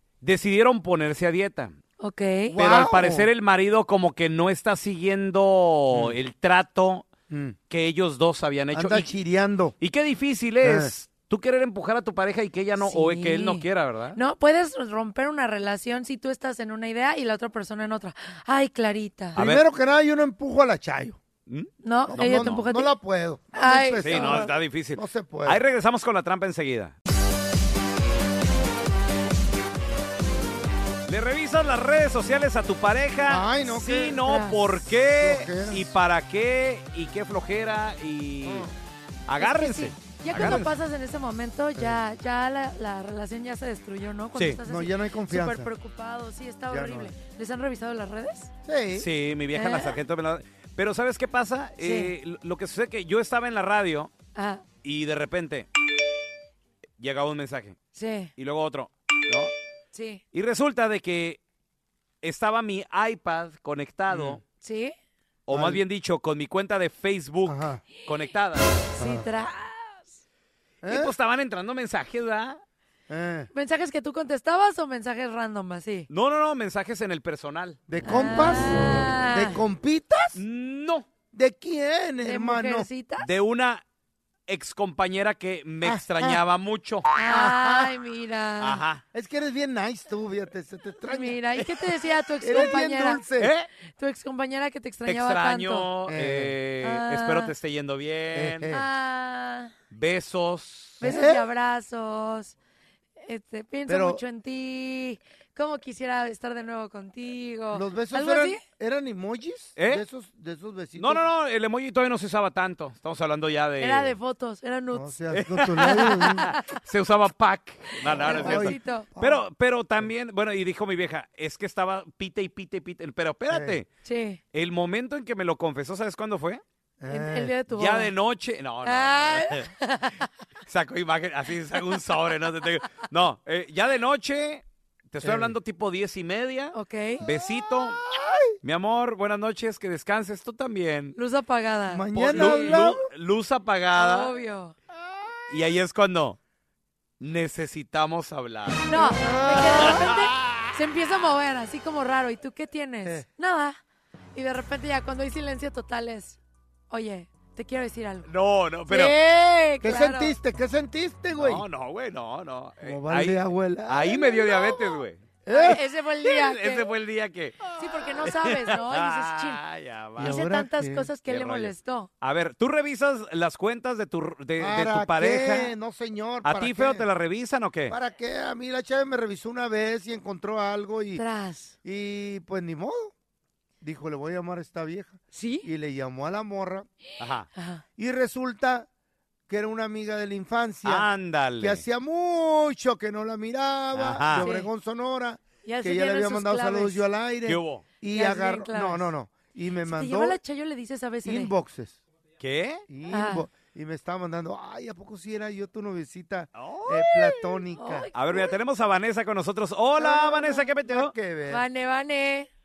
decidieron ponerse a dieta. Ok. Pero al parecer el marido como que no está Mm. siguiendo el trato que ellos dos habían Mm. hecho. Mm. Anda Y- chiriando. Y qué difícil Eh. es tú querer empujar a tu pareja y que ella no, o que él no Sí. quiera, ¿verdad? No, puedes romper una relación si tú estás en una idea y la otra persona en otra. Ay, Clarita. A ver. Primero que nada, yo no empujo a la Chayo. No, No, ella no, te empuja a no ti. la puedo. Ay. Sí, no, está difícil. No se puede. Ahí regresamos con la trampa enseguida. ¿Le revisas las redes sociales a tu pareja? Ay, no, Sí, qué no, tras- ¿por qué? flojera. ¿Y para qué? ¿Y qué flojera? Y Oh. agárrense. Es que sí. Ya cuando agárrense. pasas en ese momento, ya, ya la, la relación ya se destruyó, ¿no? Cuando Sí. estás No, así, ya no hay confianza. Súper preocupado, sí, está Ya no horrible. ¿Les han revisado las redes? Sí. Ah. Sí, mi vieja ¿Eh? la sargento me la- Pero ¿sabes qué pasa? Sí. Eh, lo- lo que sucede es que yo estaba en la radio Ah, y de repente llegaba un mensaje sí, y luego otro, ¿no? sí, Y resulta de que estaba mi iPad conectado, sí. o más bien dicho, con mi cuenta de Facebook conectada. Sí, Ah. tra- ¿Eh? Y pues estaban entrando mensajes, ¿verdad? ¿Mensajes que tú contestabas o mensajes random así? No, no, no, mensajes en el personal. ¿De compas? Ah. ¿De compitas? Ah. No. ¿De quién, ¿De hermano? mujercitas? De una excompañera que me extrañaba mucho. Ah. Ay, mira. Ajá. Es que eres bien nice tú, fíjate, se te extraña. Mira, ¿y qué te decía tu bien excompañera? dulce. ¿Eh? Tu excompañera que te Te extrañaba tanto. extraño, eh, Ah. espero te esté yendo bien, Eh, eh. Ah, besos. besos ¿Eh? y abrazos. Este, pienso Pero- mucho en ti. ¿Cómo quisiera estar de nuevo contigo? ¿Los besos ¿Algo eran, así? eran emojis? ¿Eh? De esos, de esos besitos. No, no, no, el emoji todavía no se usaba tanto. Estamos hablando ya de... Era de fotos, eran No nudes. seas controlado, güey. Se usaba pack. No, no, no es cierto. Hermosito. Pero, pero también, bueno, y dijo mi vieja, es que estaba pite y pite y pite. Pero espérate, Sí, el momento en que me lo confesó, ¿sabes cuándo fue? en- Eh. el día de tu Ya boda. de noche. No, no. Ah. Sacó imagen, así sacó un sobre, no te tengo- No, eh, ya de noche, te estoy Eh. hablando tipo diez y media. Ok. Besito. Mi amor, buenas noches, que descanses tú también. Luz apagada. Mañana Lu- lu- hablamos. luz apagada. Obvio. Y ahí es cuando necesitamos hablar. No, de que de Ah. repente se empieza a mover así como raro. ¿Y tú qué tienes? Eh. Nada. Y de repente ya cuando hay silencio total es, oye, te quiero decir algo. No, no, pero. Sí, ¿Qué claro. sentiste? ¿Qué sentiste, güey? No, no, güey, no, no. Eh, Como ahí, vale, abuela. ahí me dio diabetes, güey. ¿Eh? Ese fue el día. que- Ese fue el día que. Sí, porque no sabes, ¿no? Y dices, chin, Ah, ya va. ¿Y hice ahora tantas qué? cosas que Qué le rollo. molestó. A ver, tú revisas las cuentas de tu, de, de ¿Para tu qué? pareja. No, señor. ¿A ¿para ti, qué? feo, te la revisan o qué? ¿Para qué? A mí la chave me revisó una vez y encontró algo y, Tras. y pues ni modo. Dijo, le voy a llamar a esta vieja. ¿Sí? Y le llamó a la morra Ajá. Ajá. y resulta que era una amiga de la infancia. Ándale. que hacía mucho que no la miraba, Ajá. de Sí. Obregón Sonora, Ya que ya le había mandado saludos yo al aire. ¿Qué hubo? Y Ya se agarró. tienen claves. No, no, no. Y me Si te mandó lleva la chayo, le dices a veces. inboxes. ¿Qué? Ah. inbo- Y me estaba mandando, ay, ¿a poco si era yo tu novecita eh, platónica? A ver, mira, tenemos a Vanessa con nosotros. Hola, Vanessa, ¿qué peteo? Vane, Vane.